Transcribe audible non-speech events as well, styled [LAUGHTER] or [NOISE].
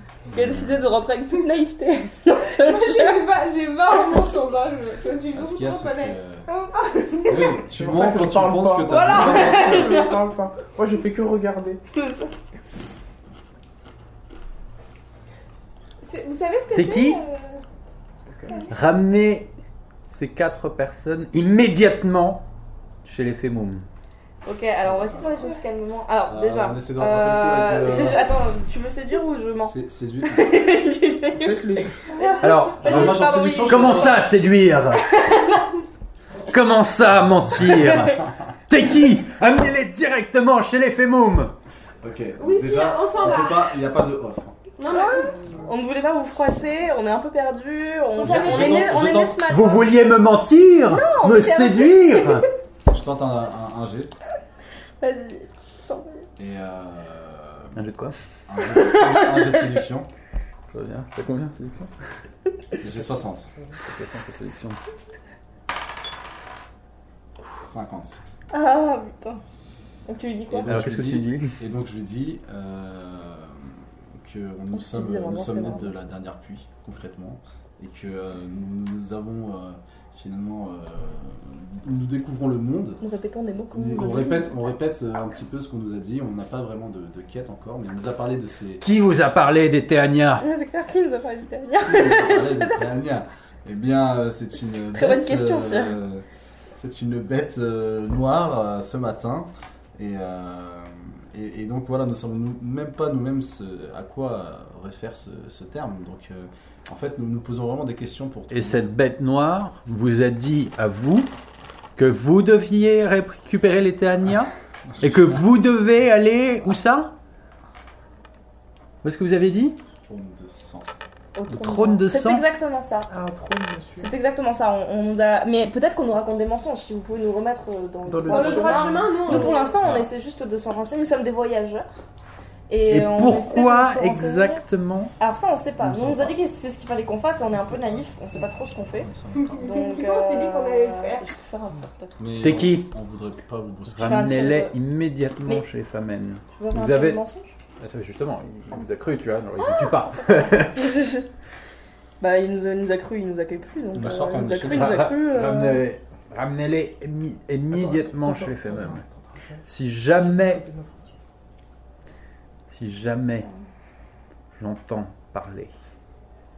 qui a décidé de rentrer avec toute [LAUGHS] naïveté dans ce Moi, jeu. [LAUGHS] j'ai pas- j'ai [LAUGHS] 20 moments sur 20, je, je suis Ah, Ce beaucoup qu'il y a, trop c'est honnête. que. Ah, Oui, tu C'est pour ça mens que quand je tu parle penses pas. que t'as. Je parle pas. Moi, j'ai fait que regarder. c'est- Vous savez ce que T'es c'est qui euh, Ramenez ces quatre personnes immédiatement chez les Femoum. Ok, alors on va essayer de faire les choses calmement. Alors, Euh, déjà. on essaie de rattraper le coup avec, euh, euh, j'ai- Attends, tu me séduire ou je mens C'est c'est [LAUGHS] du. J'essaie. Faites les. Alors, Ah, moi, j'en séduction, je comment fais ça séduire Comment ça mentir T'es qui Amenez-les directement chez les Femoum Ok, Oui, déjà, si, on s'en on va. peut pas, il n'y a pas de hein. offre. Non, mais On ne voulait pas vous froisser, on est un peu perdu, on, Vous savez, on je est né, tente- on je est né tente. ce matin. Vous vouliez me mentir on Me était avec- [LAUGHS] séduire Je tente un, un, un jet Vas-y. je t'en prie. et euh, Un jeu de quoi un, jet de, sédu- un jet de séduction. Très bien. T'as combien de séduction J'ai 60, T'as 60 de séduction. 50. Ah putain. Donc tu lui dis quoi Et donc, Alors, je qu'est-ce que lui tu dis Et donc je lui dis euh, que nous tu sommes, disais vraiment, nous sommes c'est nés vrai. de la dernière pluie, concrètement, et que euh, nous, nous avons euh, finalement. euh, nous découvrons le monde. Nous répétons des mots qu'on On, nous a dit. répète, on répète euh, un petit peu ce qu'on nous a dit. On n'a pas vraiment de, de quête encore, mais on nous a parlé de ces. Qui vous a parlé des Théania Mais c'est clair, qui nous a pas invité à venir On nous a parlé de Théania. Eh bien, euh, c'est une. Très bonne bête, question, euh, Sir. C'est une bête euh, noire euh, ce matin. Et, euh, et, et donc, voilà, nous ne savons nous- même pas nous-mêmes ce- à quoi euh, réfère ce, ce terme. Donc, euh, en fait, nous nous posons vraiment des questions pour. Et cette bête noire vous a dit à vous que vous deviez récupérer les Théania et que vous devez aller où ça Où est-ce que vous avez dit Trône de sang. Au trône de C'est sang. exactement ça. Ah, trop, monsieur. C'est exactement ça. On, on nous a. Mais peut-être qu'on nous raconte des mensonges. Si vous pouvez nous remettre euh, dans, Dans le Pour le droit de chemin, non. Nous, on- pour l'instant, on essaie juste de s'en renseigner. Nous sommes des voyageurs. Et, on essaie de pourquoi se renseigner. exactement Alors ça, on sait pas. On Nous, sait on nous a pas. dit que c'est ce qu'il fallait qu'on fasse. et On est un peu naïf. On sait pas trop ce qu'on fait. Donc, euh, Pourquoi on s'est dit qu'on allait le faire Je peux faire un sort, peut-être. Mais T'es on- qui On voudrait pas vous brusquer. un Ramenez-les tir de- immédiatement Mais- chez les Famen. Tu veux faire Vous un tir de avez- [LAUGHS] mensonge Ah, justement, il vous a cru, tu vois, il tue pas. Bah, il nous, a, il nous a cru, il nous accueille plus. Donc, On euh, sort quand il même nous a de cru, chez il nous a cru. euh, Ramenez-les immi- immédiatement chez les Famen. femmes. Si jamais Si jamais j'entends parler